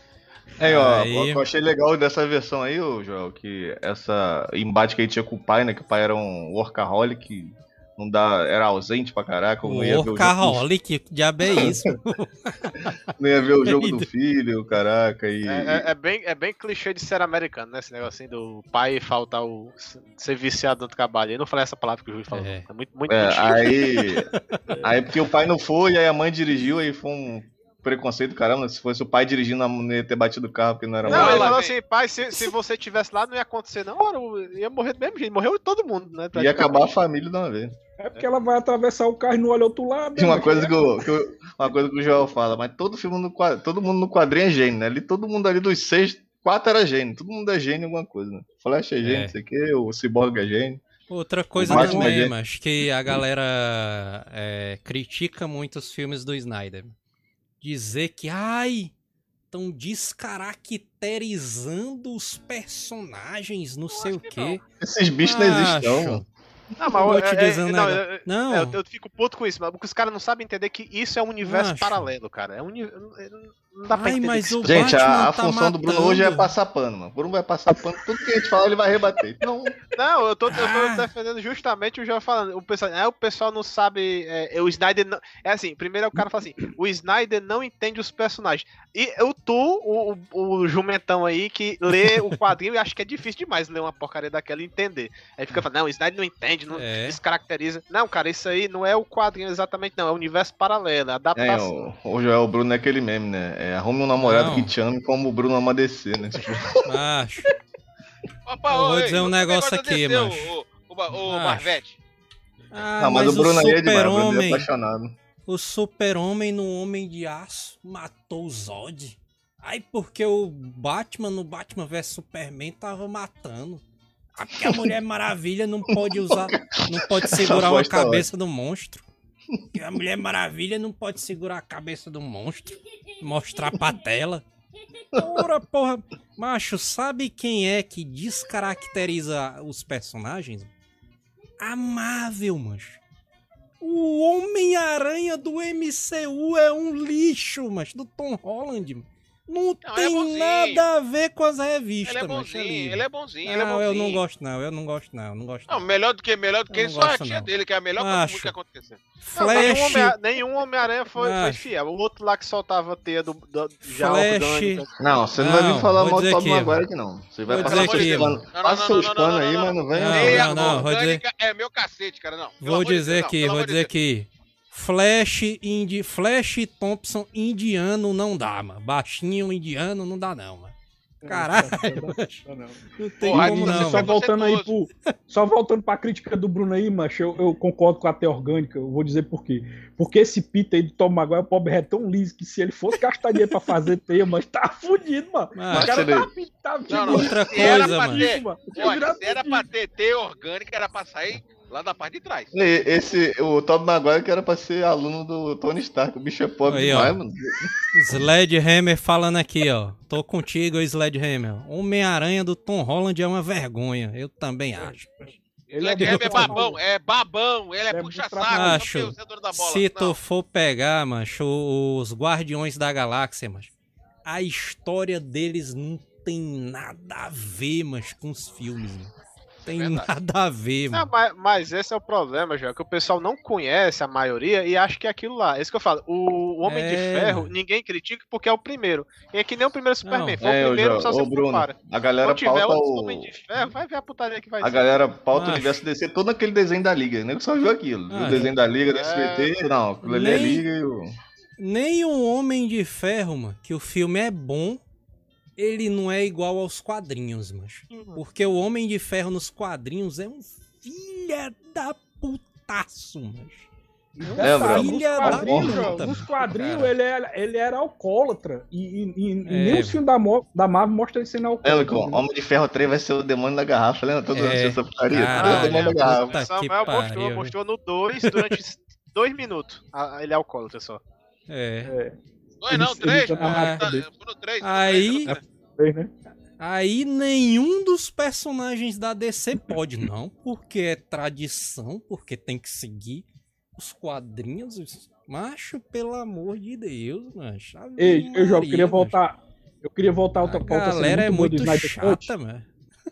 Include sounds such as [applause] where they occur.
Aí, ó, Aí. o que eu achei legal dessa versão aí, ô, Joel, que essa embate que ele tinha com o pai, né? Que o pai era um workaholic, não dá, era ausente pra caraca, não ia ver o jogo, Workaholic, que diabo é [laughs] isso? não ia ver o jogo do filho, caraca, e... É, é- é bem, é bem clichê de ser americano, né? Esse negocinho do pai faltar o. ser viciado no trabalho. Eu não falei essa palavra que o Júlio falou. É. É, muito, muito É, clichê. aí, [laughs] aí porque o pai não foi, aí a mãe dirigiu, aí foi um preconceito, caramba, se fosse o pai dirigindo, não ia ter batido o carro, porque não era Não, Não, ele falou assim, pai, se, se você tivesse lá, não ia acontecer, não. Eu ia morrer do mesmo jeito. Morreu todo mundo, né? Ia acabar a família de uma vez. É porque ela vai atravessar o carro e não olha outro lado. Tem uma né? coisa que, o, que o- uma coisa que o Joel fala, mas todo filme no quadrinho, todo mundo no quadrinho é gênio, né? Ali, todo mundo ali dos seis, quatro era gênio, todo mundo é gênio em alguma coisa, né? Flash é gênio, É. não sei o que, o Cyborg é gênio. Outra coisa também, é- mas que a galera é, critica muito os filmes do Snyder. Dizer que, ai, estão descaracterizando os personagens, não sei o acho que quê. Esses bichos não existem, não. Não, mas te é- é- não, eu- Não, É, eu, eu fico puto com isso, mas porque os caras não sabem entender que isso é um universo Acho. paralelo, cara. É um, uni- não dá pra Ai, mas o Gente, Batman a, a tá função do Bruno matando. hoje é passar pano, mano. O Bruno vai passar pano, tudo que a gente fala ele vai rebater. Então, Não, eu tô, eu tô Ah. defendendo justamente o João falando. O pessoal, é, o pessoal não sabe. É, o Snyder não. É assim, primeiro o cara fala assim: o Snyder não entende os personagens. E eu, tu, o, o, o jumentão aí que lê o quadrinho e acha que é difícil demais ler uma porcaria daquela e entender. Aí fica falando, não, o Snyder não entende, não É. descaracteriza. Não, cara, isso aí não é o quadrinho exatamente, não. É o universo paralelo, é a É, adaptação. o, o Joel Bruno é aquele meme, né? É, arrume um namorado Não. que te ame como o Bruno ama descer, né? Tipo, [laughs] Macho. Opa, Eu vou dizer um negócio aqui, macho. O, o, o, o. Marvete. Ah, não, mas, mas o Bruno aí é demais, o Bruno é apaixonado. o super-homem no Homem de Aço matou o Zod. Aí porque o Batman no Batman vs Superman tava matando. Ah, Porque a Mulher [laughs] Maravilha não pode usar, não pode segurar uma voz tá cabeça do monstro. Porque a Mulher Maravilha não pode segurar a cabeça do monstro, mostrar pra [laughs] tela. Ora, porra, macho, sabe quem é que descaracteriza os personagens? A Marvel, macho. O Homem-Aranha do MCU é um lixo, mas do Tom Holland. Não, Não, ele é tem bonzinho. nada a ver com as revistas, Ele é macho, bonzinho, livre. ele é bonzinho, ele é Não, bonzinho. eu não gosto não, eu não gosto não, eu não gosto Não, não. melhor do que melhor do que ele, só a tia não. dele, que é a melhor Macho. coisa que aconteceu. Não, mas nenhum Flash, Homem- nenhum Homem-Aranha foi, foi fiel. O outro lá que soltava a teia do, do já Flash. Não, você não, vai vir falar mal do Tobey Maguire mano. aqui, não. Você vai Vou passar dizer seus panos. Não, não, Passa não, seus não, panos não, aí, não, mas não vem. não, não, não, vou dizer- orgânica é meu cacete, cara, não. Vou dizer aqui, vou dizer aqui. Flash, indi, Flash Thompson indiano não dá, mano. Baixinho indiano não dá não, mano. Caralho, macho. [laughs] Não, não. não tem Porra, como isso é não. só voltando aí pro, só voltando pra crítica do Bruno aí, macho, eu, eu concordo com a teia orgânica, eu vou dizer por quê. Porque esse Peter aí do Tom Maguire, o pobre é tão liso que se ele fosse gastar dinheiro pra fazer teia, mas tá fudido, mano. Macho, o cara ele- tá pintado, Não, não, Outra se era coisa, pra mano. ter- Olha, se era pra ter teia orgânica, era pra sair lá da parte de trás. E- Esse, o Tobey Maguire que era pra ser aluno do Tony Stark. O bicho é pobre Aí, ó. demais, mano. Sledgehammer falando aqui, ó. Tô contigo, Sledgehammer. Homem-Aranha do Tom Holland é uma vergonha. Eu também acho. Ele é, muito babão, é babão, ele é, Ele é puxa-saco, Acho. tem o centro da bola. Se tu Não. for pegar, macho, os Guardiões da Galáxia, macho, a história deles não tem nada a ver, mas com os filmes, mano. Tem verdade. nada a ver, Não, mano. mas, mas esse é o problema, João, que o pessoal não conhece a maioria e acha que é aquilo lá. É isso que eu falo. O Homem de É, Ferro, mano. ninguém critica porque é o primeiro. E é que nem o primeiro Superman. Não. Foi É, o primeiro, só ô, você Bruno, compara. a galera Quando tiver pauta outro o... Homem de Ferro, vai ver a putaria que vai A ser. galera pauta o Acho. universo DC, todo aquele desenho da Liga, né? Só viu aquilo. Viu o desenho da Liga, do É. SBT, não, aquilo ali é Nem- Liga e o... Nem o Homem de Ferro, mano, que o filme é bom, ele não é igual aos quadrinhos, macho. Porque o Homem de Ferro nos quadrinhos é um filha da putaço, macho. É, Bruno. nos Filha da quadrinhos, puta, João, nos quadrinhos ele era, ele era alcoólatra. E, e, e É, nem os filmes da, Mo- da Marvel mostram ele sendo Lembra alcoólatra. que o Homem de Ferro 3 vai ser o demônio da garrafa, lembra? Todo mundo É, essa putaria. Caralho, o demônio da garrafa. Samuel mostrou, pariu. mostrou no 2 durante [laughs] dois minutos. Ah, ele é alcoólatra só. É. Dois não, três, ele tá tá- foram três. Aí- três, né? Aí nenhum dos personagens da DC pode, não, porque é tradição, porque tem que seguir os quadrinhos. Macho, pelo amor de Deus, macho. Ei, eu já Maria, queria macho. voltar. Eu queria voltar a outra A pauta. sendo galera é muito Cut. chata, mano.